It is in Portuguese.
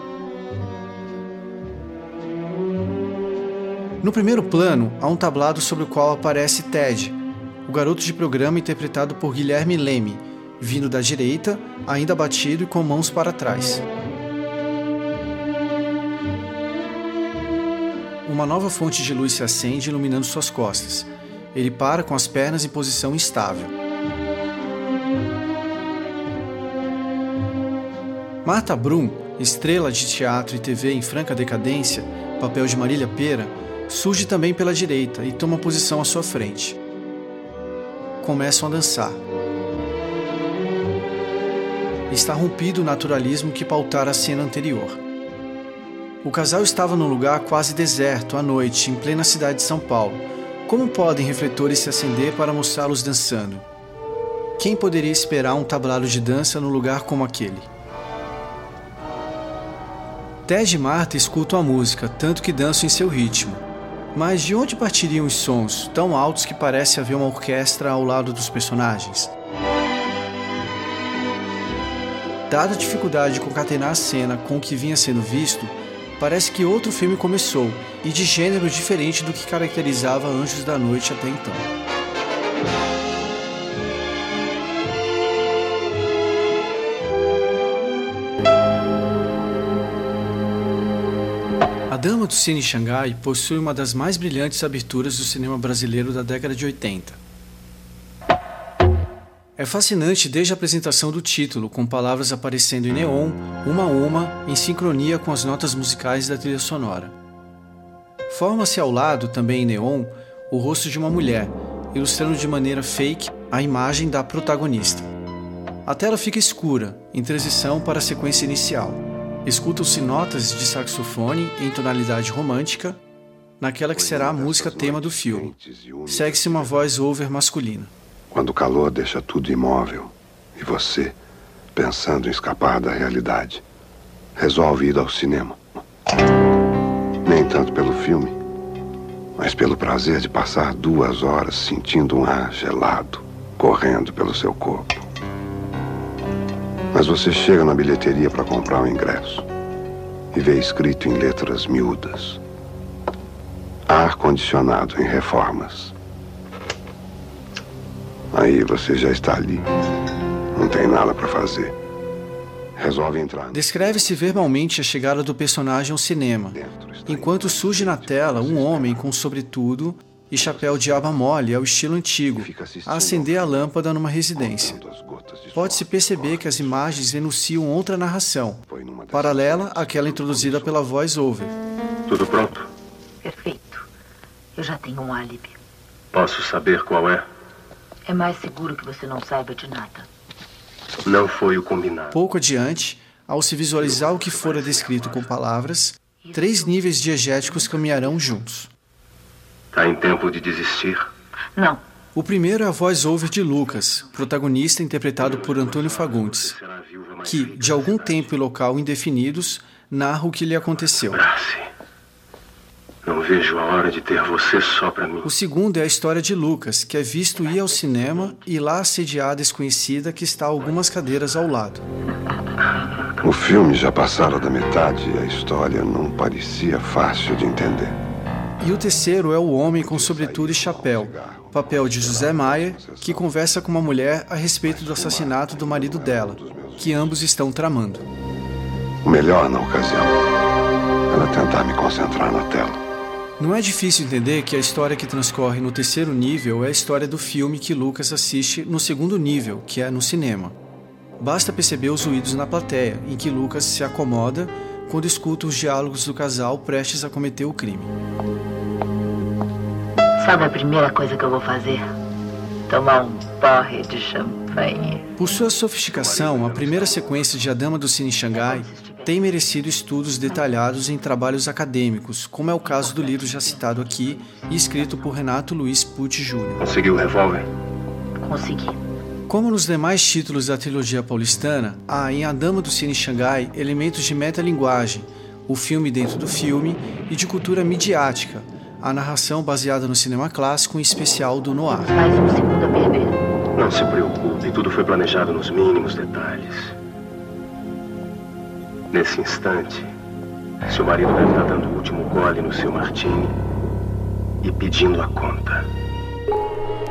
No primeiro plano, há um tablado sobre o qual aparece Ted, o garoto de programa interpretado por Guilherme Leme, vindo da direita, ainda abatido e com mãos para trás. Uma nova fonte de luz se acende iluminando suas costas. Ele para com as pernas em posição instável. Marta Brum, estrela de teatro e TV em franca decadência, papel de Marília Pera, surge também pela direita e toma posição à sua frente. Começam a dançar. Está rompido o naturalismo que pautara a cena anterior. O casal estava num lugar quase deserto, à noite, em plena cidade de São Paulo. Como podem refletores se acender para mostrá-los dançando? Quem poderia esperar um tablado de dança num lugar como aquele? Ted e Marta escutam a música, tanto que dançam em seu ritmo. Mas de onde partiriam os sons, tão altos que parece haver uma orquestra ao lado dos personagens? Dada a dificuldade de concatenar a cena com o que vinha sendo visto, parece que outro filme começou, e de gênero diferente do que caracterizava Anjos da Noite até então. Do Cine Xangai possui uma das mais brilhantes aberturas do cinema brasileiro da década de 80. É fascinante desde a apresentação do título, com palavras aparecendo em neon, uma a uma, em sincronia com as notas musicais da trilha sonora. Forma-se ao lado, também em neon, o rosto de uma mulher, ilustrando de maneira fake a imagem da protagonista. A tela fica escura, em transição para a sequência inicial. Escutam-se notas de saxofone em tonalidade romântica, naquela que será a música tema do filme. Segue-se uma voz over masculina. Quando o calor deixa tudo imóvel e você, pensando em escapar da realidade, resolve ir ao cinema. Nem tanto pelo filme, mas pelo prazer de passar duas horas sentindo um ar gelado correndo pelo seu corpo. Mas você chega na bilheteria para comprar o ingresso e vê escrito em letras miúdas: ar condicionado em reformas. Aí você já está ali. Não tem nada para fazer. Resolve entrar. Descreve-se verbalmente a chegada do personagem ao cinema, enquanto surge na tela um homem com sobretudo e chapéu de aba mole ao estilo antigo, a acender a lâmpada numa residência. Pode-se perceber que as imagens enunciam outra narração, paralela àquela introduzida pela voice-over. Tudo pronto? Perfeito. Eu já tenho um álibi. Posso saber qual é? É mais seguro que você não saiba de nada. Não foi o combinado. Pouco adiante, ao se visualizar o que fora descrito com palavras, três níveis diegéticos caminharão juntos. Tá em tempo de desistir? Não. O primeiro é a voz-over de Lucas, protagonista interpretado por Antônio Fagundes, que, de algum tempo e local indefinidos, narra o que lhe aconteceu. Brace. Não vejo a hora de ter você só pra mim. O segundo é a história de Lucas, que é visto ir ao cinema e lá assediar a desconhecida que está a algumas cadeiras ao lado. O filme já passara da metade e a história não parecia fácil de entender. E o terceiro é o homem com sobretudo e chapéu, papel de José Maia, que conversa com uma mulher a respeito do assassinato do marido dela, que ambos estão tramando. O melhor na ocasião era tentar me concentrar na tela. Não é difícil entender que a história que transcorre no terceiro nível é a história do filme que Lucas assiste no segundo nível, que é no cinema. Basta perceber os ruídos na plateia, em que Lucas se acomoda quando escuta os diálogos do casal prestes a cometer o crime. Sabe a primeira coisa que eu vou fazer? Tomar um porre de champanhe. Por sua sofisticação, a primeira sequência de A Dama do Cine Xangai tem merecido estudos detalhados em trabalhos acadêmicos, como é o caso do livro já citado aqui e escrito por Renato Luiz Pucci Jr. Conseguiu o revólver? Consegui. Como nos demais títulos da trilogia paulistana, há em A Dama do Cine Xangai elementos de metalinguagem, o filme dentro do filme e de cultura midiática, a narração baseada no cinema clássico, em especial do noir. Mais um segundo a perder. Não se preocupe, tudo foi planejado nos mínimos detalhes. Nesse instante, seu marido deve estar dando o último gole no seu martini e pedindo a conta.